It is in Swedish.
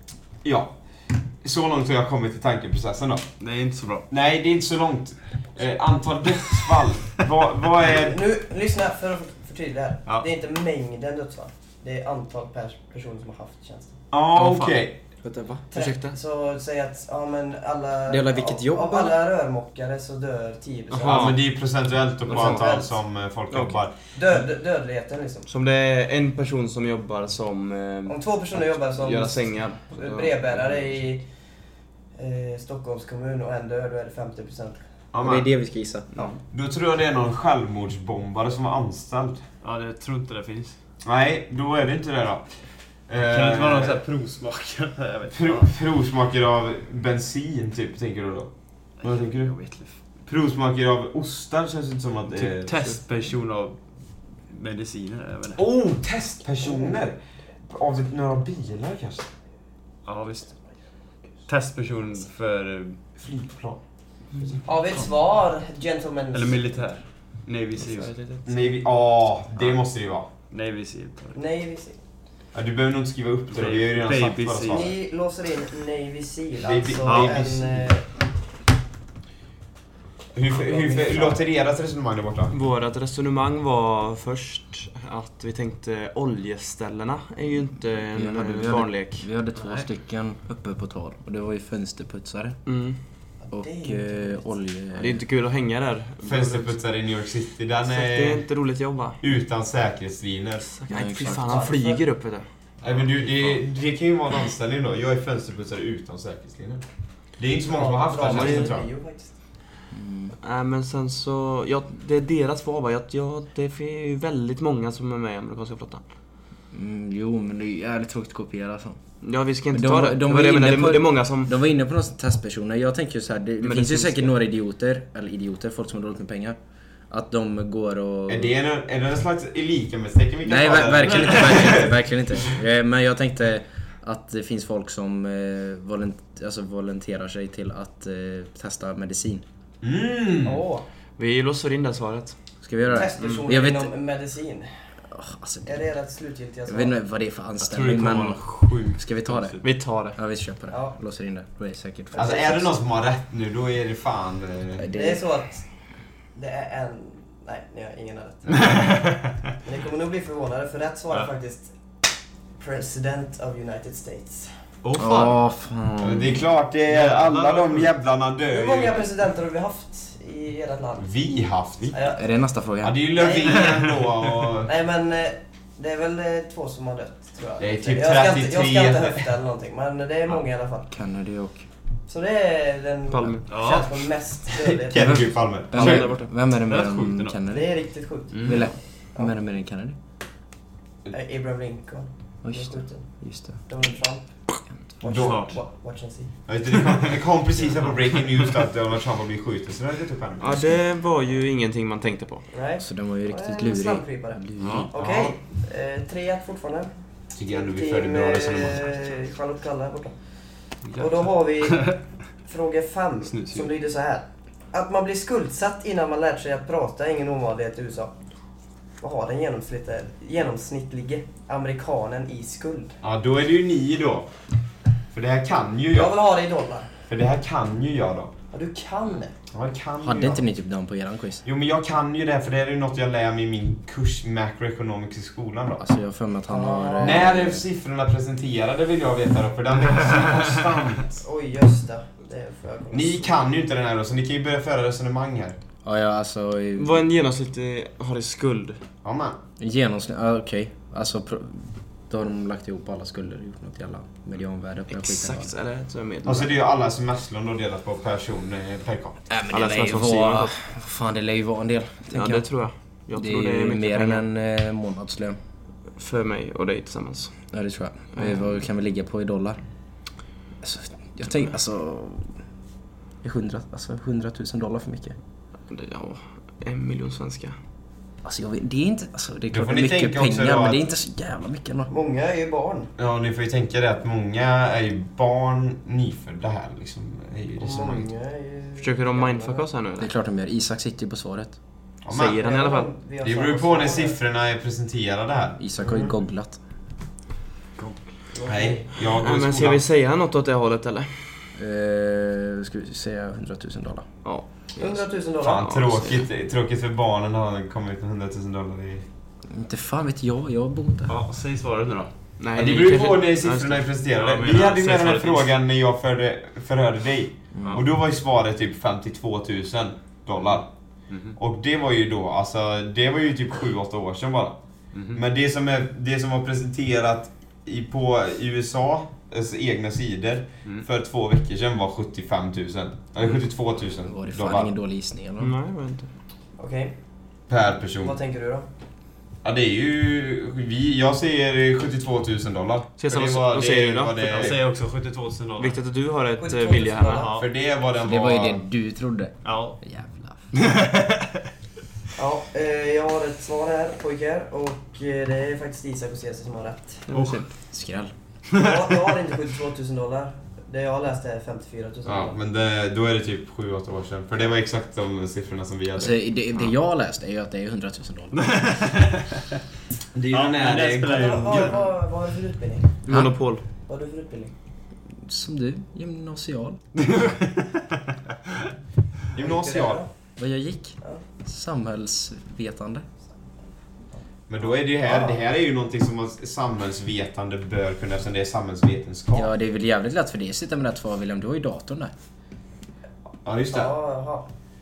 Ja. Så långt har jag kommit i tankeprocessen då. det är inte så bra. Nej, det är inte så långt. Eh, antal dödsfall. vad, vad är... Nu, lyssna för att förtydliga här. Eh, Ja. Det är inte mängden dödsfall. Det är antal per person som har haft tjänsten. Ja, Åh, fan. okej. Vänta, va? Tre- Ursäkta? Så säg att, ja men alla... Det gäller vilket av, jobb, Av alla rörmokare så dör 10 Jaha, personer. men det är procentuellt och på Procentuellt. antal som eh, folk Okej. jobbar. Död, dödligheten liksom. Som det är en person som jobbar som... Eh, Om två personer jobbar som gör sängar. brevbärare i eh, Stockholms kommun och en dör, då är det 50 procent. Ja, det är men, det vi ska gissa. då tror jag det är någon självmordsbombare som var anställd. Ja, det jag tror inte det finns. Nej, då är det inte det då. Eh, Kan det inte vara någon sån här provsmakare? Jag vet Pro, inte. provsmaker av bensin, typ, tänker du då? Vad tänker du? Jag vet inte. Provsmaker av ostar känns inte som att det är... Typ testperson av mediciner. Jag vet inte. Oh, testpersoner! Av typ några bilar kanske? Ja, visst. Testperson för... eh, Flygplan? Har vi ett svar, gentlemen? Eller militär. Navy Seals. Nej, vi- ja, det måste det ju vara. Navy Seals. Nej, vi ser. Ja, du behöver nog inte skriva upp det då, vi har ju redan sagt Baby våra svar. seal. Ni låser in Navy Seal, Baby- alltså Baby en... Seal. Eh, Hur, hur låter ert resonemang där borta? Vårat resonemang var först att vi tänkte oljeställena är ju inte en Vi hade- vi eh, hade- barnlek. Vi hade två stycken uppe på tal och det var ju fönsterputsare Mm. och det är ju inte eh, roligt. olje... Det är inte kul att hänga där. Fönsterputsare i New York City, Så den att det är är inte roligt jobb va? utan säkerhetsviner. Nej fy exakt. fan, han flyger upp vet du. Nej men du, det, det kan ju vara en anställning då. Jag är fönsterputsare utan säkerhetsviner. Det är inte så många som har haft den Bra, tjänsten bra, tror jag. jo, faktiskt. Mm. Nej men sen så, ja, det är deras svar va? Ja, ja, det är ju väldigt många som är med i amerikanska flottan. Mm, jo, men det är jävligt tråkigt att kopiera alltså. Ja vi ska Men inte de ta var- det. de det. var var det jag inne menade. Det- på- Det är många som... De var inne på någon testpersoner. Jag tänker ju så här, det, det Men det finns ju finns säkert det. några idioter, eller idioter, folk som har dåligt med pengar. Att de går och... Är det en, är det en slags Elika-mästerken vi kan Nej, ta ver- där? verkligen inte. Verkligen inte, verkligen inte. Eh, Men jag tänkte att det finns folk som eh, volent- alltså volonterar sig till att eh, testa medicin. Mm. Åh, Vi låser in det svaret. Ska vi göra det? Mm. testperson Jag vet- inom medicin. Åh, alltså, Är det ert slutgiltiga jag svar? vet inte vad det är för Jag tror det anställning kommer vara men... någon sjukt Ska vi ta Typ. det? Vi tar det. Ja, vi köper det. Ja. Låser in det. Då är det säkert folk. Alltså är det någon som har rätt nu, då är det fan... eh, Det är Det, så att det är en... Nej, ni har ingen har rätt. Men ni kommer nog bli förvånade för rätt svar är Ja. faktiskt President of United States. Åh fan! Åh Men fan. Det är klart, det är alla de jävlarna Hur många dör ju. Mm. presidenter har vi haft i ert land? Vi haft. Ja, jag- Är det nästa Ja, fråga? det är ju Löfven då och... Nej men eh, det är väl eh, två som har dött tror jag. Det är typ jag ska inte, jag 33. ska inte höfta eller någonting men det är många i alla fall. Kennedy och... Så det är den Palme. Ja. känns som mest dödlighet. Kennedy Palme. Vem där borta. är, vem är det Det mer är sjukt än ändå. Kennedy? Det är riktigt sjukt. Mm. Ville? Vem är det mer än Kennedy? Eh, Abraham Lincoln. Ja, blev just det. skjuten. Just det. Donald Trump. Watch, Snart. wa- watch and see. Jag vet inte, det, kom, det kom precis här på breaking news att Donald Trump har blivit skjuten så det hade jag upp henne. Ja det var ju ingenting man tänkte på. Nej. Så den var ju riktigt en lurig. slamkrypare. Mm. Ja. Okej, eh, 3-1 fortfarande. Tycker jag ändå vi Team, förde bra eh, resonemang. Charlotte Kalla här borta. Och då har vi fråga 5 Snus, som ju. lyder så här. Att man blir skuldsatt innan man lärt sig att prata är ingen ovanlighet i USA. Vad har den genomsnittliga, genomsnittlige amerikanen i skuld? Ja, då är det ju ni då. För det här kan ju Jag jag. vill ha det i dollar. För det här kan ju jag då. Ja, du kan det. Ja, det kan ju Hade jag. inte ni typ den på eran quiz? Jo, men jag kan ju det här för det här är ju något jag lär mig i min kurs Macroeconomics i skolan då. Alltså jag har för mig att han har... eh, När är siffrorna presenterade vill jag veta då, för den växer ju konstant. Oj, just det. Det får jag kolla. Ni kan ju inte den här då, så ni kan ju börja föra resonemang här. Ja, ja alltså... i- Vad en genomsnittlig har i skuld? Ja, man. Genomsnitt, ja, okej. Alltså pro- då har de lagt ihop alla skulder och gjort något jävla medianvärde på den skiten. Exakt, eller? Så är med. Och så är Alltså, det ju alla semesterlån då delat på person eh, per capita. Nej men Alla det lär ju svenska får vara... Fan det lär ju vara en del. Ja tänker det jag. tror jag. Jag det tror är ju mycket mer pengar. än en eh, månadslön. För mig och dig tillsammans. Ja det tror jag. Eh, Vad kan vi ligga på i dollar? Alltså, jag tänker alltså... 100, alltså 100 000 dollar för mycket. Det- Ja, en miljon svenska. Alltså jag vet, det är inte... Alltså det är Då klart får det är ni mycket tänka också pengar då men att- det är inte så jävla mycket ändå. Många är ju barn. Ja, ni får ju tänka det att många är ju barn nyfödda här liksom. Är ju Och resonemanget. många är ju... Försöker de mindfucka oss här nu Det är eller? klart de gör. Isak sitter ju på svaret. Ja, Ja, men- Säger han i alla fall. Vi Det har beror ju samma på när svar. siffrorna är presenterade här. Isak har ju googlat. Nej, jag Nej, går i men ska vi skolan. säga något åt det hållet eller? Eh, ska vi säga 100 000 dollar? Ja. 100 000 dollar. Fan, tråkigt, tråkigt för barnen har kommit med 100 000 dollar i... Inte fan vet jag, jag bor där. Ja, säg svaret nu då. Nej, Ja, det ni beror ju kanske- på när Nej, just siffrorna det. är presenterade. Ja, men Vi hade ju jag- med den här säg svaret. frågan när jag förde, förhörde dig. Ja. Och då var ju svaret typ 52 000 dollar. Mhm. Och det var ju då, alltså det var ju typ 7-8 år sedan bara. Mhm. Men det som, är, det som var presenterat i, på USA alltså egna sidor Mm. för två veckor sedan var 75 000. Eller 72 000 Var det fan ingen dollar Mm. dålig gissning eller? Nej, jag vet inte. Okej, per person. vad tänker du då? Ja, det är ju... Vi, jag säger 72 000 dollar. Cesar, För det vad- var- vad det säger du då? var det- Jag säger också 72 000 dollar. Viktigt att du har ett 72 000 eh, vilja här. dollar. med. För det var den Det var ju var- det du trodde. Ja. Jävlar. Ja, eh, jag har ett svar här pojkar och eh, det är faktiskt Isak och Cesar som har rätt. Och- Skräll. Jag, jag har inte 72 000 dollar. Det jag har läst är 54 000 dollar. Ja, men det, då är det typ 7-8 år sedan. För det var exakt de siffrorna som vi hade. Alltså, det, det jag har läst är ju att det är 100 000 dollar. det är Ja, men det spelar ju Vad, vad, ingen roll. vad, vad har du för utbildning? Monopol. Vad har du för utbildning? Som du, gymnasial. Gymnasial. Vad jag gick? Ja. Samhällsvetande. Men då är det ju här, det här är ju någonting som man- samhällsvetande bör kunna eftersom det är samhällsvetenskap. Ja, det är väl jävligt lätt för dig att sitta med rätt svar William. Du har ju datorn där. Ja, just det. Ja, Ja,